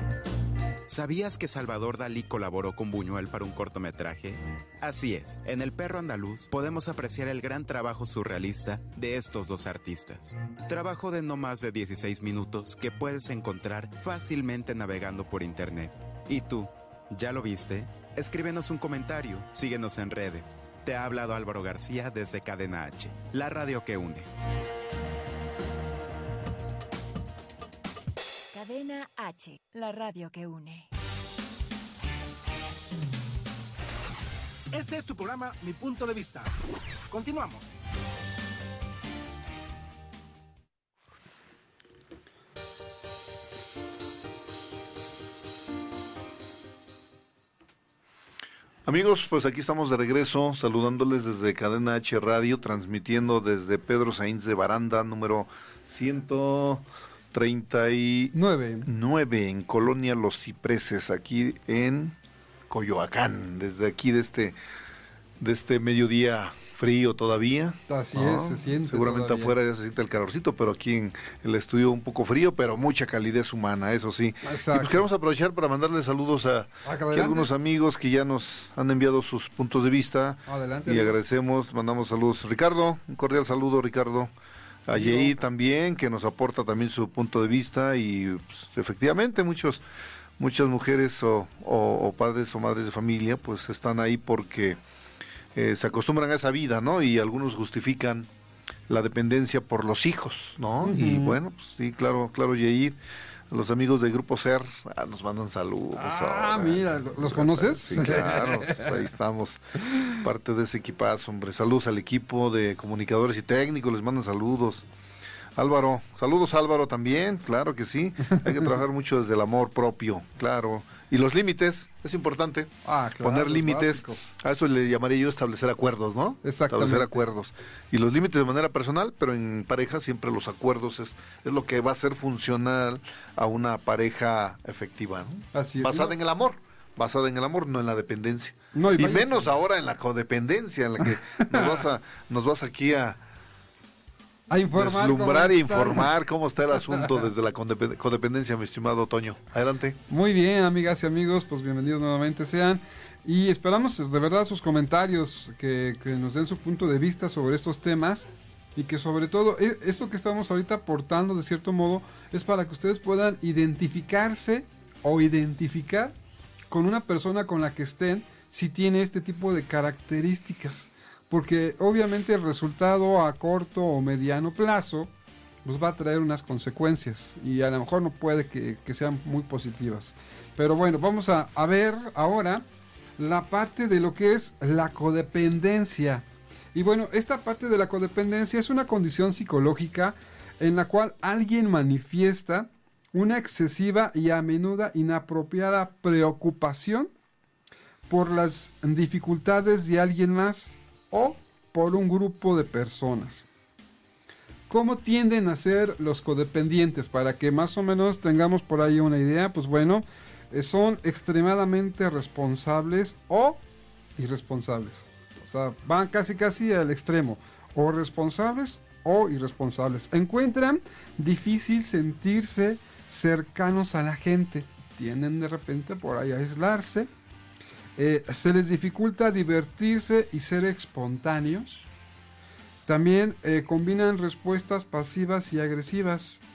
¿Sabías que Salvador Dalí colaboró con Buñuel para un cortometraje? Así es, en El Perro Andaluz podemos apreciar el gran trabajo surrealista de estos dos artistas. Trabajo de no más de 16 minutos que puedes encontrar fácilmente navegando por internet. ¿Y tú? ¿Ya lo viste? Escríbenos un comentario, síguenos en redes. Te ha hablado Álvaro García desde Cadena H, la radio que une. Cadena H, la radio que une. Este es tu programa Mi Punto de Vista. Continuamos. Amigos, pues aquí estamos de regreso, saludándoles desde Cadena H Radio, transmitiendo desde Pedro Sainz de Baranda, número 100. 39 en Colonia Los Cipreses, aquí en Coyoacán, desde aquí de este, de este mediodía frío todavía. Así es, se siente. Seguramente afuera ya se siente el calorcito, pero aquí en el estudio un poco frío, pero mucha calidez humana, eso sí. Y pues queremos aprovechar para mandarle saludos a, ah, algunos amigos que ya nos han enviado sus puntos de vista. Adelante. Y agradecemos, mandamos saludos. Ricardo, un cordial saludo, Ricardo a Yei también, que nos aporta también su punto de vista y pues, efectivamente muchos muchas mujeres o, padres o madres de familia pues están ahí porque eh, se acostumbran a esa vida, ¿no? Y algunos justifican la dependencia por los hijos, ¿no? Y bueno, pues sí, claro, claro, Yeid los amigos del Grupo SER ah, nos mandan saludos. Ah, mira, ¿los conoces? Sí, claro, pues, ahí estamos, parte de ese equipazo, hombre. Saludos al equipo de comunicadores y técnicos, les mandan saludos. Álvaro, saludos Álvaro también, claro que sí. Hay que trabajar mucho desde el amor propio, claro. Y los límites, es importante. Ah, poner límites. A eso le llamaría yo establecer acuerdos, ¿no? Exactamente. Establecer acuerdos. Y los límites de manera personal, pero en pareja siempre los acuerdos es, es lo que va a ser funcional a una pareja efectiva, ¿no? Así es. Basada en el amor basada en el amor, no en la dependencia. y, menos ahora en la codependencia, en la que nos vas, a, nos vas aquí a, a informar. Deslumbrar e informar cómo está el asunto desde la codependencia, mi estimado Toño. Adelante. Muy bien, amigas y amigos, pues bienvenidos nuevamente sean. Y esperamos de verdad sus comentarios, que, nos den su punto de vista sobre estos temas y que sobre todo e, esto que estamos ahorita aportando de cierto modo es para que ustedes puedan identificarse o identificar con una persona con la que estén si tiene este tipo de características porque obviamente el resultado a corto o mediano plazo pues va a traer unas consecuencias y a lo mejor no puede que, sean muy positivas. Pero bueno, vamos a, a, ver ahora la parte de lo que es la codependencia. Y bueno, esta parte de la codependencia es una condición psicológica en la cual alguien manifiesta una excesiva y a menudo inapropiada preocupación por las dificultades de alguien más o por un grupo de personas. ¿Cómo tienden a ser los codependientes? Para que más o menos tengamos por ahí una idea, pues bueno, eh, son extremadamente responsables o irresponsables. O sea, van casi casi al extremo. O responsables o irresponsables. Encuentran difícil sentirse cercanos a la gente. Tienden de repente por ahí aislarse. Eh, se les dificulta divertirse y ser espontáneos también eh, combinan respuestas pasivas y agresivas.